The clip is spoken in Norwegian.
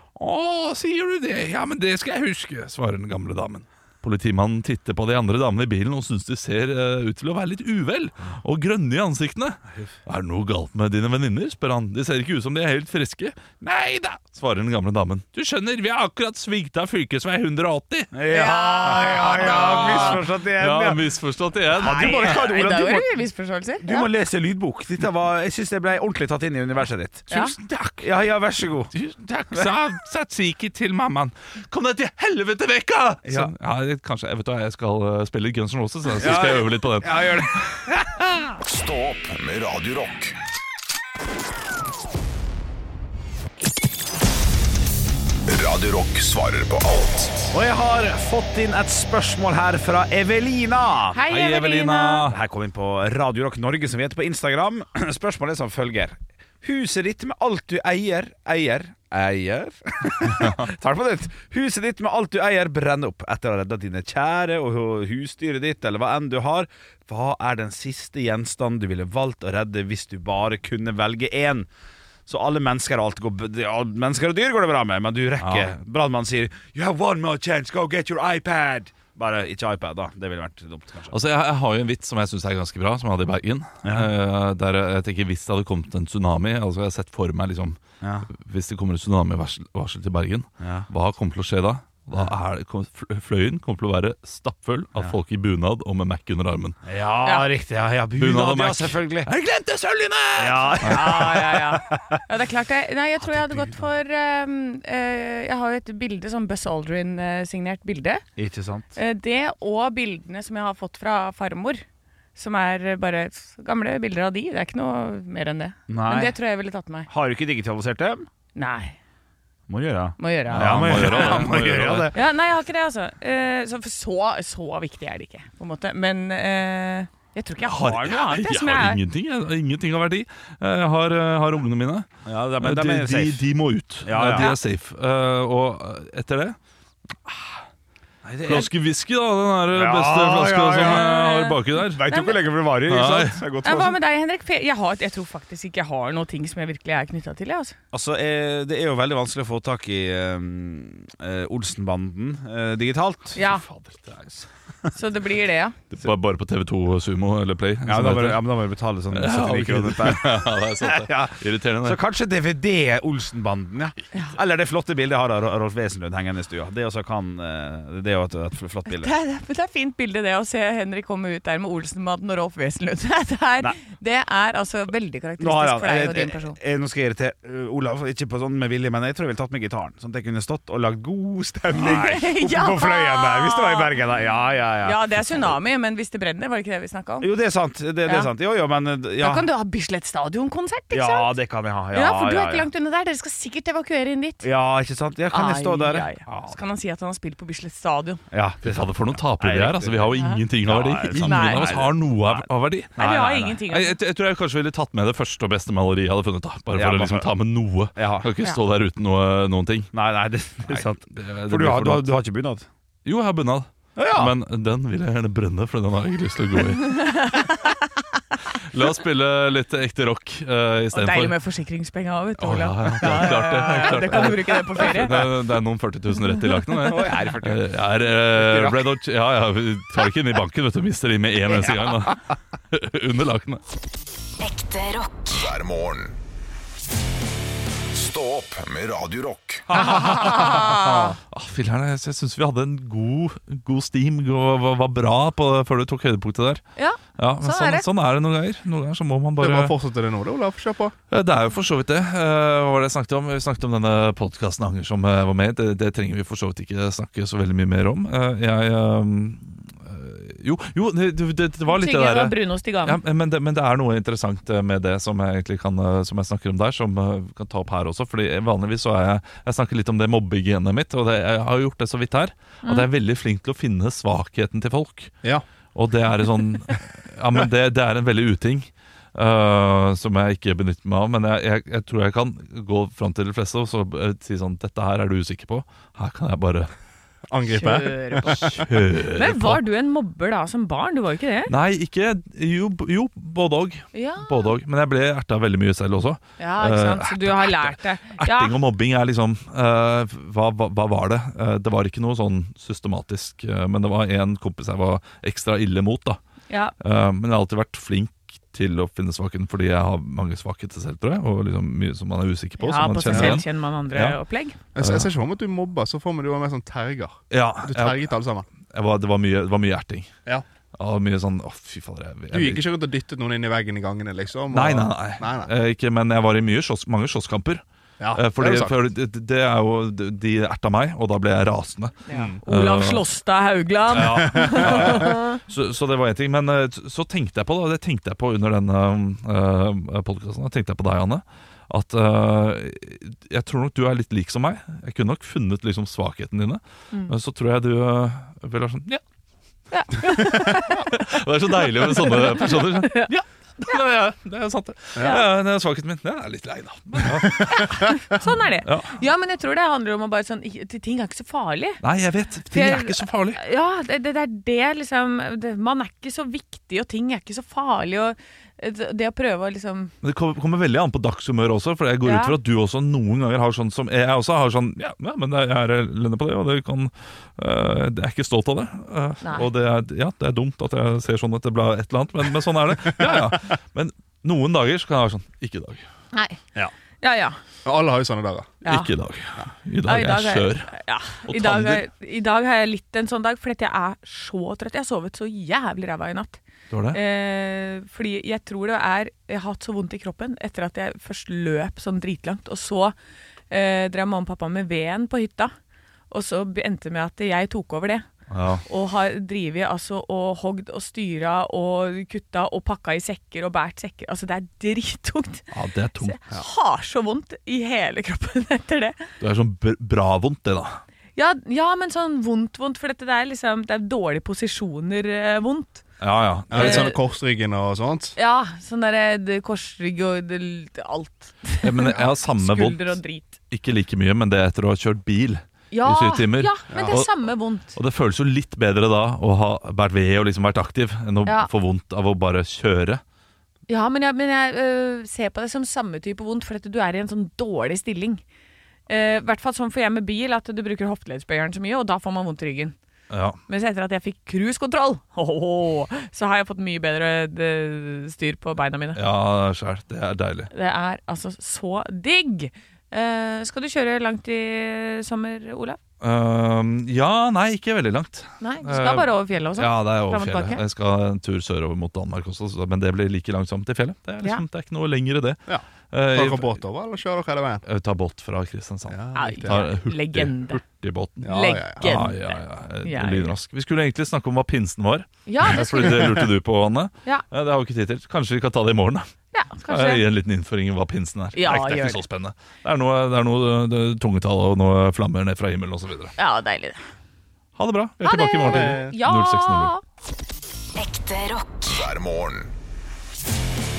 Å, sier du det? Ja, men det skal jeg huske, svarer den gamle damen. Politimannen titter på de andre damene i bilen og syns de ser eh, ut til å være litt uvel og grønne i ansiktene. Er det noe galt med dine venninner? spør han. De ser ikke ut som de er helt friske. Nei da, svarer den gamle damen. Du skjønner, vi har akkurat svingt av fylkesvei 180. Ja, ja, ja. Misforstått igjen. Ja, ja. misforstått igjen. Du må, Karl Nei, Olav, da du var må det misforståelser. Du må lese lydbok. Dette var, jeg syns jeg ble ordentlig tatt inn i universet ditt. Ja. takk. Ja, ja, vær så god. Tusen takk, sa Satsiki til mammaen. Kom deg til helvete vekk, da! Ja. Sånn. ja, det- kanskje, jeg vet du hva, jeg skal eh, spille litt Guns N' Roses, så jeg Ja. skal jeg øve litt på den. Ja, gjør det. Stå opp med Radio Rock. Radio Rock svarer på alt. Og jeg har fått inn et spørsmål her fra Evelina. Hei, Evelina. Her kom inn på Radio Rock Norge, som vi heter på Instagram. Spørsmålet er som følger. Huset ditt med alt du eier, eier, eier Tar det på nytt. Huset ditt med alt du eier, brenner opp etter å ha redda dine kjære og husdyret ditt, eller hva enn du har. Hva er den siste gjenstanden du ville valgt å redde hvis du bare kunne velge én? Så alle mennesker og, alt går, ja, mennesker og dyr går det bra med, men du rekker Ja. Brannmannen sier 'You have one more chance, go get your iPad'. Bare ikke iPad, da. Det ville vært dumt, kanskje. Altså, jeg, jeg har jo en vits som jeg syns er ganske bra, som jeg hadde i Bergen. Eh, der jeg, jeg tenker Hvis det hadde kommet en tsunami Altså, jeg har sett for meg liksom Ja. Hvis det kommer et tsunamivarsel varsel til Bergen, Ja. hva kommer til å skje da? Da er det, kom- fl- Fløyen kommer til å være stappfull av folk i bunad og med Mac under armen. Ja, Ja. riktig. Ja, ja, Bunad og bunad, ja, Mac. selvfølgelig. Jeg glemte sølvene! Ja. Ja, ja, ja. ja, det er klart det. Nei, jeg tror jeg hadde gått for um, eh, Jeg har jo et bilde, sånn Buzz Aldrin-signert bilde. Ikke sant? Eh, det og bildene som jeg har fått fra farmor. Som er eh, bare s- gamle bilder av de. Det er ikke noe mer enn det. Nei. Men det tror jeg jeg ville tatt med meg. Har du ikke digitalisert dem? Nei. Må gjøre det. Må gjøre det. Ja, må gjøre det. Må gjøre det. Ja, nei, jeg har ikke det, altså. Eh, så, for så, så viktig er det ikke, på en måte. Men eh, Jeg tror ikke jeg har noe annet. Jeg, jeg som har jeg, ingenting, jeg, ingenting av verdi. Jeg har, eh, har ungene mine. Ja, de, men Eh, de, de er de, safe. de må ut. Ja, ja. De er safe. Eh, og etter det Nei, det er, Flaske whisky, da. Den der Ja, beste flaska ja, ja. som jeg har baki der. Veit jo hvor lenge det varer. ikke Nei. sant? Det er godt Nei, for hva oss. med deg, Henrik? For jeg- Jeg, har, jeg tror faktisk ikke jeg har noe ting som jeg virkelig er knytta til. Jeg, altså. altså, eh, det er jo veldig vanskelig å få tak i ehm, eh, Olsenbanden eh, digitalt. Ja, Fader, det er så- Så det blir det, ja. Det var bare på TV2 Sumo eller Play. Ja, som da det må du heter. ja, men da må du betale sånn Ja, 79 kroner per. ja, det er sant. Det. Ja. Irriterende. Så det. kanskje DVD Olsenbanden, ja. Eller det flotte bildet jeg har av Rolf Wesenlund hengende i stua. Det, også kan, eh, det er jo et, et flott Det bilde. er, det er fint bilde, det, å se Henrik komme ut der med Olsenmannen og Rolf Wesenlund. Det er, Nei. det er altså veldig Nå, har karakteristisk jeg, for deg og jeg, din jeg, person. nå skal jeg irritere eh, Olav, ikke på sånn med vilje, men jeg tror jeg ville tatt med gitaren. Sånn at jeg kunne stått og lagd god stemning oppe Ja! på fløyen der. Hvis det var i Bergen, da. Ja, ja, ja. Ja, det er tsunami, men hvis det brenner, var det ikke det vi snakka om? Jo, det er sant. Det, det Ja. er sant. Jo, jo, men eh, Da ja. kan du ha Bislett Stadion-konsert, ikke ja, sant? det kan jeg ha. Ja, Ja, for du er ja, ikke ja. langt unna der. Dere skal sikkert evakuere inn dit. Ja, ikke sant? Ja, kan jeg stå der? Ai, ai, ai. Så kan han si at han har spilt på Bislett Stadion. Ja, Fy fader, for noen tapere Nei, vi er. riktig. Altså, vi har jo ingenting av Nei, verdi. Ingen nei, av oss nei. har noe av, av verdi. Nei, vi Nei, har nei, nei. ingenting. altså. Jeg, jeg, jeg tror jeg kanskje ville tatt med det første og beste maleriet jeg hadde funnet. da Bare for Ja, å bare liksom for- ta med noe. Ja. Kan ikke stå der uten noe, noen ting. Nei, nei, det, det er sant. Det- det For du blir har, du har, dumt. du har ikke bunad? Jo, jeg har bunad. Men- Men den vil jeg gjerne brenne, for den har jeg ikke lyst til å gå i. La oss spille litt ekte rock uh, Og deilig istedenfor. med forsikringspenger òg, vet du, Å, ja, Olav. ja, det er klart det. det er klart Det kan du bruke det på ferie. Det, er- det er noen 40 000 rett i lakenet. Å, jeg er i 40 Jeg er eh, Red Hot Ja, ja, vi tar ikke inn i banken, vet du. Mister de med en eneste gang, da. Under lakenet. Ekte rock. hver morgen. Stå opp med Radio Rock. Ah, Filler'n, jeg, jeg syns vi hadde en god, god steam. Var, var- var bra på, før du tok høydepunktet der. Ja, Ja, men Sånn sånn, er sånn, det. er det noen ganger. Noen ganger så må man Det bare er bare å fortsette det nå, da, Olav. Kjør på. Eh, Det er jo for så vidt det. Eh, Hva var det jeg snakket om? Vi snakket om denne podkasten Anger som eh, var med. Det, det trenger vi for så vidt ikke snakke så veldig mye mer om. Eh, Jeg eh, eh, Jo, jo det, det, det var litt det eh, Siggen derre og brunost i ja, gangen. men, det, men det er noe interessant eh, med det som jeg, egentlig kan, eh, som jeg snakker om der, som eh, vi kan ta opp her også. Fordi eh, vanligvis så er jeg Jeg snakker litt om det mobbegenet mitt, og det, jeg har gjort det så vidt her. At jeg er veldig flink til å finne svakheten til folk. Ja. Og det er en sånn Ja, men det, det er en veldig uting. eh, som jeg ikke benytter meg av, men jeg, jeg, jeg tror jeg kan gå fram til de fleste og så eh, si sånn Dette her er du usikker på. Her kan jeg bare Angripe. Kjør på. høre Men var du en mobber da som barn? Du var jo ikke det? Nei, ikke Jo, b- jo både òg. Ja, Både og. Men jeg ble erta veldig mye selv også. ja ikke sant. Så du har lært det. Ja. Eh, Erting og mobbing er liksom eh, hva, hva, hva var det? Eh, det var ikke noe sånn systematisk, eh, men det var en kompis jeg var ekstra ille mot. da Ja. Eh, Men jeg har alltid vært flink til å finne svakheten fordi jeg har mange svakheter selv, tror jeg. Og liksom mye som man er usikker på. Ja, som på man seg kjenner selv igjen. kjenner man andre Ja. opplegg. Jeg, ser- jeg ser ikke for meg at du mobber, så får vi du er mer sånn terger. Ja, Du jeg, terget alle sammen. jeg var, det, var mye, det var mye erting. Ja. Ja, mye sånn Å, fy fader. Jeg, jeg, Du gikk ikke rundt og dyttet noen inn i veggen i gangene, liksom? og- Nei, nei, nei. nei, nei. Eh, Ikke, men jeg var i mye slåss, mange slåsskamper. Ja, Eh, det er Fordi, jo sant. for det, det er jo De erta meg, og da ble jeg rasende. Olav Eh, Slåstad Haugland. Så, så det var én ting. Men eh, så tenkte jeg på da, det tenkte jeg på under denne uh, podkasten, tenkte jeg på deg, Anne, at eh, jeg tror nok du er litt lik som meg. Jeg kunne nok funnet liksom svakhetene dine. Men så tror jeg du uh, ville vært sånn Mm. Ja. det er så deilig med sånne personer. sånn, Ja. Det er, det er sant, det. Ja, det er svakheten min. Den er litt lei, da. Men ja. Sånn er det. Ja. Ja, men jeg tror det handler om å bare sånn ikke- Ting er ikke så farlig. Nei, jeg vet. Ting er ikke så farlig. Ja, det, det det er det liksom det, Man er ikke så viktig, og ting er ikke så farlig, og eh, det det å prøve å liksom Men det kom- kommer veldig an på dagshumør også, for jeg går Ja. ut fra at du også noen ganger har sånn som jeg også har sånn Ja, ja men jeg er lende på det, og det kan øh, Jeg er ikke stolt av det. øh, Nei. og det er, ja, det er dumt at jeg ser sånn at det blir et eller annet, men, men sånn er det. Ja, ja. Men noen dager så kan jeg være sånn Ikke i dag. Nei. Ja. Ja, ja. Men Alle har jo sånne dager. ja. Ikke i dag. I Ja, dag er jeg skjør. Ja, og i, dag tander. er, I dag har jeg litt en sånn dag, fordi at jeg er så trøtt. Jeg har sovet så jævlig ræva i natt. Det var det. Eh, fordi jeg tror det er Jeg har hatt så vondt i kroppen etter at jeg først løp sånn dritlangt, og så eh, drev mamma og pappa med veden på hytta. Og så be- endte det med at jeg tok over det. Ja. Og har drevet altså, og hogd og styra og kutta og pakka i sekker og båret sekker. Altså, det er drittungt. ja, det er Så jeg tungt. har så vondt i hele kroppen etter det. Det er sånn br- bra-vondt, det, da. Ja, ja men sånn vondt-vondt, for dette det er liksom Det er dårlige posisjoner eh, vondt. Ja, ja. Ja, litt sånn korsryggen og sånt. Ja, sånn derre det- korsrygg og det- alt. Ja, men jeg har samme vondt. Skulder og drit. Ikke like mye, men det er etter å ha kjørt bil Ja, i syv timer. ja, men det er Og- samme vondt. Og det føles jo litt bedre da å ha vært ved og liksom vært aktiv, enn å Ja. få vondt av å bare kjøre. Ja, men jeg, men jeg øh, ser på det som samme type vondt, for at du er i en sånn dårlig stilling. Eh, I hvert fall sånn får jeg med bil, at du bruker hofteleddsbøyeren så mye, og da får man vondt i ryggen. Ja. Mens etter at jeg fikk cruisekontroll, hohoho, så har jeg fått mye bedre eh, styr på beina mine. Ja, sjæl. Det er deilig. Det er altså så digg! Eh, skal du kjøre langt i sommer, Olav? Ehm, ja, nei, ikke veldig langt. Nei, du skal Eh, bare over fjellet og sånn. Ja, det er over Fram og fjellet. tilbake? Jeg skal en tur sørover mot Danmark også, så- men det blir like langt som til fjellet. Det er, liksom, Ja. det er ikke noe lengre, det. Ja. Eh, Tar jeg- dere båt over, eller kjører dere hele veien? jeg tar båt fra Kristiansand. Nei, riktig. Tar hurtig- Legende. Hurtigbåten. Ja, ja, ja. Ja, Legende. ja, ja. Ja, ja. Lynrask. Vi skulle egentlig snakke om hva pinsen var. Ja, det Fordi skulle det lurte du på, Anne. Ja. Eh, Det har vi ikke tid til. Kanskje vi kan ta det i morgen, da. ja, Eh, Gi kanskje. en liten innføring i hva pinsen er. Ja, det er, ikke- det er gjør ikke så spennende. Det er noe, det er noe eh, tungetall og noe flammer ned fra himmelen osv. Ja, deilig det. Ha det bra. Vi er tilbake i morgen tidlig. Ja! 06.00. Ekte rock. hver morgen.